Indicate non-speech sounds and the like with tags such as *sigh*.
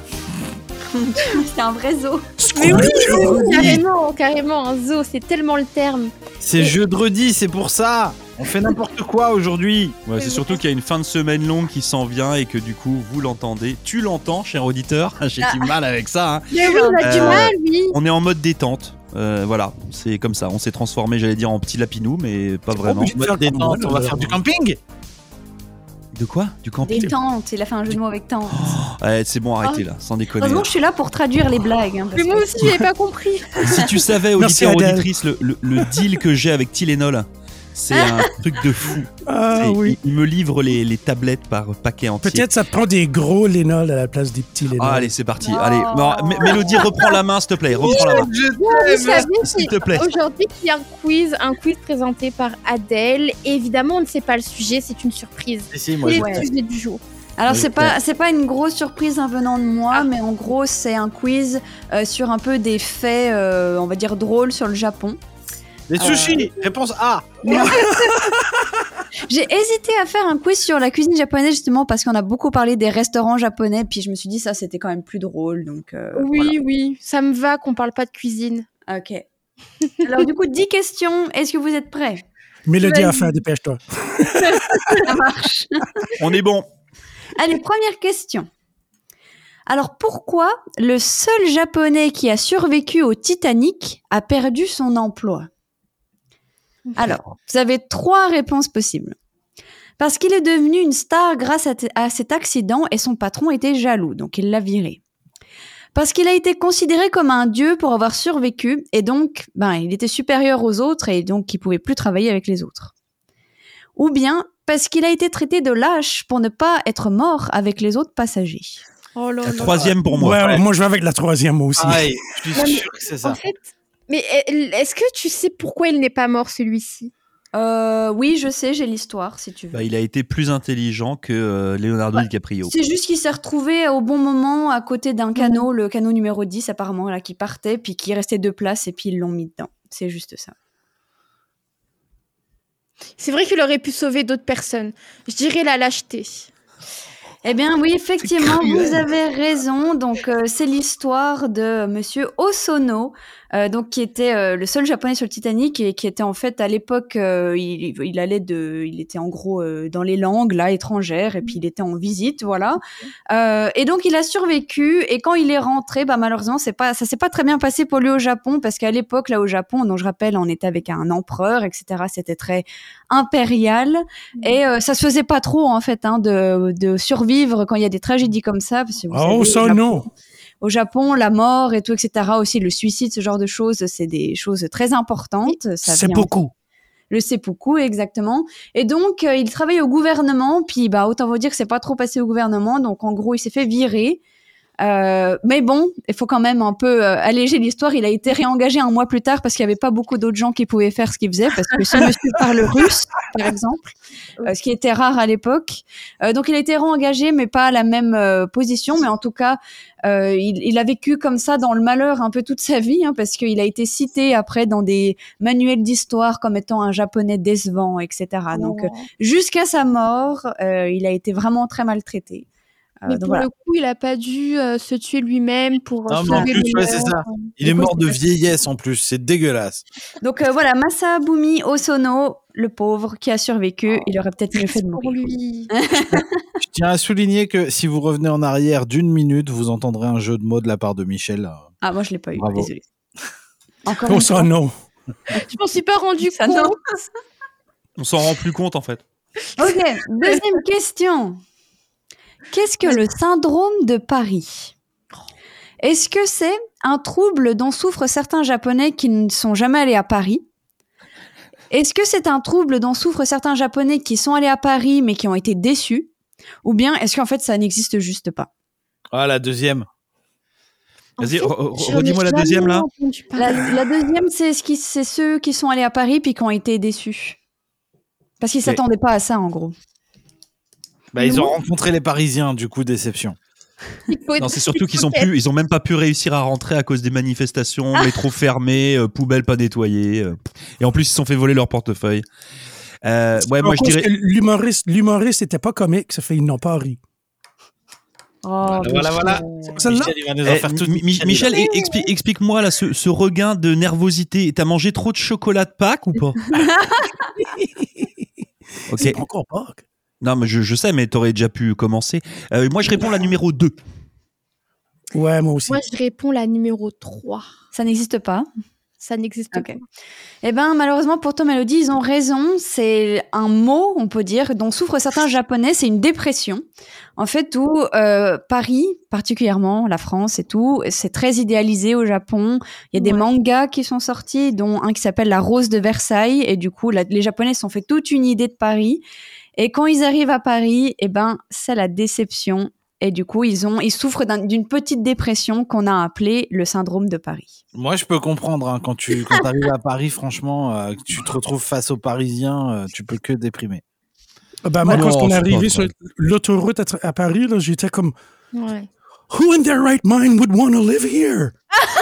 C'est un vrai zoo. Carrément, carrément, un zoo, c'est tellement le terme. C'est jeudi, c'est pour ça. On fait n'importe quoi aujourd'hui. Ouais, c'est surtout qu'il y a une fin de semaine longue qui s'en vient et que du coup, vous l'entendez. Tu l'entends, cher auditeur. *laughs* J'ai du Ah. mal avec ça. hein. Mais oui, on a du Euh, mal, oui. On est en mode détente. Euh, voilà, c'est comme ça. On s'est transformé, j'allais dire, en petit lapinou, mais pas vraiment. Obligé de faire des tentes, on va faire du camping. De quoi Du camping Détente, il a fait un jeu de mots avec tente. Ouais, C'est bon, arrêtez là, sans déconner. Heureusement que je suis là pour traduire les blagues. hein, parce Mais moi que- aussi, j'avais pas compris. *laughs* Si tu savais, Merci, auditeur, Adèle. auditrice, le, le- le deal que j'ai avec Tylenol, c'est un truc de fou. Ah C'est- oui. il, il me livre les, les tablettes par paquet entier. Peut-être ça te prend des gros lénols à la place des petits lénols. Ah, allez, c'est parti. Non. Allez, Non, M- Mélodie, reprends la main, s'il te plaît. Reprends la main, Vous savez, s'il te plaît. Aujourd'hui, il y a un quiz, un quiz présenté par Adèle. Évidemment, on ne sait pas le sujet, c'est une surprise. Quel est je- le sujet du jour Alors c'est pas c'est pas une grosse surprise hein, venant de moi, mais en gros c'est un quiz euh, sur un peu des faits, euh, on va dire drôles sur le Japon. Les sushis, Euh, réponse A. J'ai hésité à faire un quiz sur la cuisine japonaise justement parce qu'on a beaucoup parlé des restaurants japonais, puis je me suis dit ça c'était quand même plus drôle donc. euh, Oui, oui, ça me va qu'on parle pas de cuisine. voilà. Ok. *laughs* Alors du coup 10 questions, est-ce que vous êtes prêts Mélodie Vas-y. à fin, dépêche-toi. Ça marche. On est bon. Allez première question. Alors pourquoi le seul japonais qui a survécu au Titanic a perdu son emploi Alors, vous avez trois réponses possibles. Parce qu'il est devenu une star grâce à, t- à cet accident et son patron était jaloux, donc il l'a viré. Parce qu'il a été considéré comme un dieu pour avoir survécu et donc ben, il était supérieur aux autres et donc il pouvait plus travailler avec les autres. Ou bien parce qu'il a été traité de lâche pour ne pas être mort avec les autres passagers. Oh là La troisième pour moi. Ah, ouais, moi je vais avec la troisième moi aussi. Pareil, Ah, je Non, mais- suis sûr que c'est En ça. fait, mais euh, est-ce que tu sais pourquoi il n'est pas mort celui-ci Euh, oui, je sais, j'ai l'histoire si tu veux. Bah, il a été plus intelligent que euh, Leonardo DiCaprio. C'est juste qu'il s'est retrouvé au bon moment à côté d'un canot, le canot numéro 10 apparemment, là, qui partait, puis qui restait deux places, et puis ils l'ont mis dedans. C'est juste ça. C'est vrai qu'il aurait pu sauver d'autres personnes. Je dirais la lâcheté. Eh bien oui, effectivement, vous avez raison. Donc euh, c'est l'histoire de Monsieur Osono, euh, donc qui était euh, le seul japonais sur le Titanic et qui était en fait à l'époque, euh, il, il allait de, il était en gros euh, dans les langues là étrangères et puis il était en visite, voilà. Euh, et donc il a survécu et quand il est rentré, bah malheureusement c'est pas, ça s'est pas très bien passé pour lui au Japon parce qu'à l'époque là au Japon, dont je rappelle, on était avec un empereur, etc. C'était très impérial. Et euh, ça se faisait pas trop en fait hein, de, de survivre quand il y a des tragédies comme ça. Parce que vous savez, Oh, au ça Japon- non. Au Japon, la mort et tout, etc. Aussi le suicide, ce genre de choses, c'est des choses très importantes. Ça C'est vient- beaucoup. Le seppuku, exactement. Et donc euh, il travaille au gouvernement. Puis bah autant vous dire que c'est pas trop passé au gouvernement. Donc en gros, il s'est fait virer. Euh, mais bon, il faut quand même un peu euh, alléger l'histoire. Il a été réengagé un mois plus tard parce qu'il n'y avait pas beaucoup d'autres gens qui pouvaient faire ce qu'il faisait, parce que ce *laughs* monsieur parle russe, par exemple, euh, ce qui était rare à l'époque. Euh, donc il a été réengagé, mais pas à la même euh, position. Mais en tout cas, euh, il, il a vécu comme ça dans le malheur un peu toute sa vie, hein, parce qu'il a été cité après dans des manuels d'histoire comme étant un japonais décevant, etc. Donc Oh. euh, jusqu'à sa mort, euh, il a été vraiment très maltraité. Euh, mais donc pour voilà. le coup, il a pas dû euh, se tuer lui-même pour euh, Non, mais en sauver plus, les ouais, c'est autres. ça. Il est mort de vieillesse en plus, c'est dégueulasse. Donc euh, voilà, Masaabumi Osono, le pauvre qui a survécu, il aurait peut-être mieux fait de Oh, Pour mourir. *laughs* lui. Je tiens à souligner que si vous revenez en arrière d'une minute, vous entendrez un jeu de mots de la part de Michel. Ah, moi je l'ai pas eu, Bravo. désolé. Encore Oh, une ça fois. non. Je m'en suis pas rendu Ça, compte. non. On s'en rend plus compte en fait. Ok, deuxième question. Qu'est-ce que le syndrome de Paris Est-ce que c'est un trouble dont souffrent certains Japonais qui ne sont jamais allés à Paris Est-ce que c'est un trouble dont souffrent certains Japonais qui sont allés à Paris mais qui ont été déçus Ou bien est-ce qu'en fait ça n'existe juste pas Ah, la deuxième. En Vas-y, fait, re- re- j'en ai redis-moi la jamais deuxième là. entendu parler. La, la deuxième, c'est ce qui- c'est ceux qui sont allés à Paris puis qui ont été déçus. Parce qu'ils Ok. s'attendaient pas à ça, en gros. Bah, ils ont rencontré les Parisiens, du coup, déception. Il faut Non, être- c'est surtout qu'ils faut ont être- plus, ils ont même pas pu réussir à rentrer à cause des manifestations, métro fermé, euh, poubelles pas nettoyées. euh. Et en plus, ils se sont fait voler leur portefeuille. Euh, ouais, En moi, je cause dirais. que L'humoriste, l'humoriste n'était pas comique, ça fait ils n'ont pas ri. Oh, Voilà, voilà. Celle-là, Michel, il va nous en Eh, faire tout. Mi- Mi- Michel, il- expli- explique, moi là ce, ce regain de nervosité. T'as mangé trop de chocolat de Pâques ou *laughs* pas Ok. c'est encore Pâques. Non, mais je, je sais, mais t'aurais déjà pu commencer. Euh, moi, je réponds la numéro 2. Ouais, moi aussi. Moi, je réponds la numéro 3. Ça n'existe pas. Ça n'existe Ok. Eh ben, malheureusement pour Tom Melody, ils ont raison. C'est un mot, on peut dire, dont souffrent certains Japonais. C'est une dépression. En fait, où euh, Paris, particulièrement la France et tout, c'est très idéalisé au Japon. Il y a des Ouais. mangas qui sont sortis, dont un qui s'appelle La Rose de Versailles. Et du coup, là, les Japonais se sont fait toute une idée de Paris. Et quand ils arrivent à Paris, eh ben, c'est la déception. Et du coup, ils, ont, ils souffrent d'un- d'une petite dépression qu'on a appelée le syndrome de Paris. Moi, je peux comprendre. hein, quand tu quand arrives à Paris, franchement, euh, que tu te retrouves face aux Parisiens, euh, tu peux que déprimer. Ben, moi, Non, quand on est c'est arrivé pas sur l'autoroute à, à Paris, là, j'étais comme pas. Ouais. Who in their right mind would want to live here?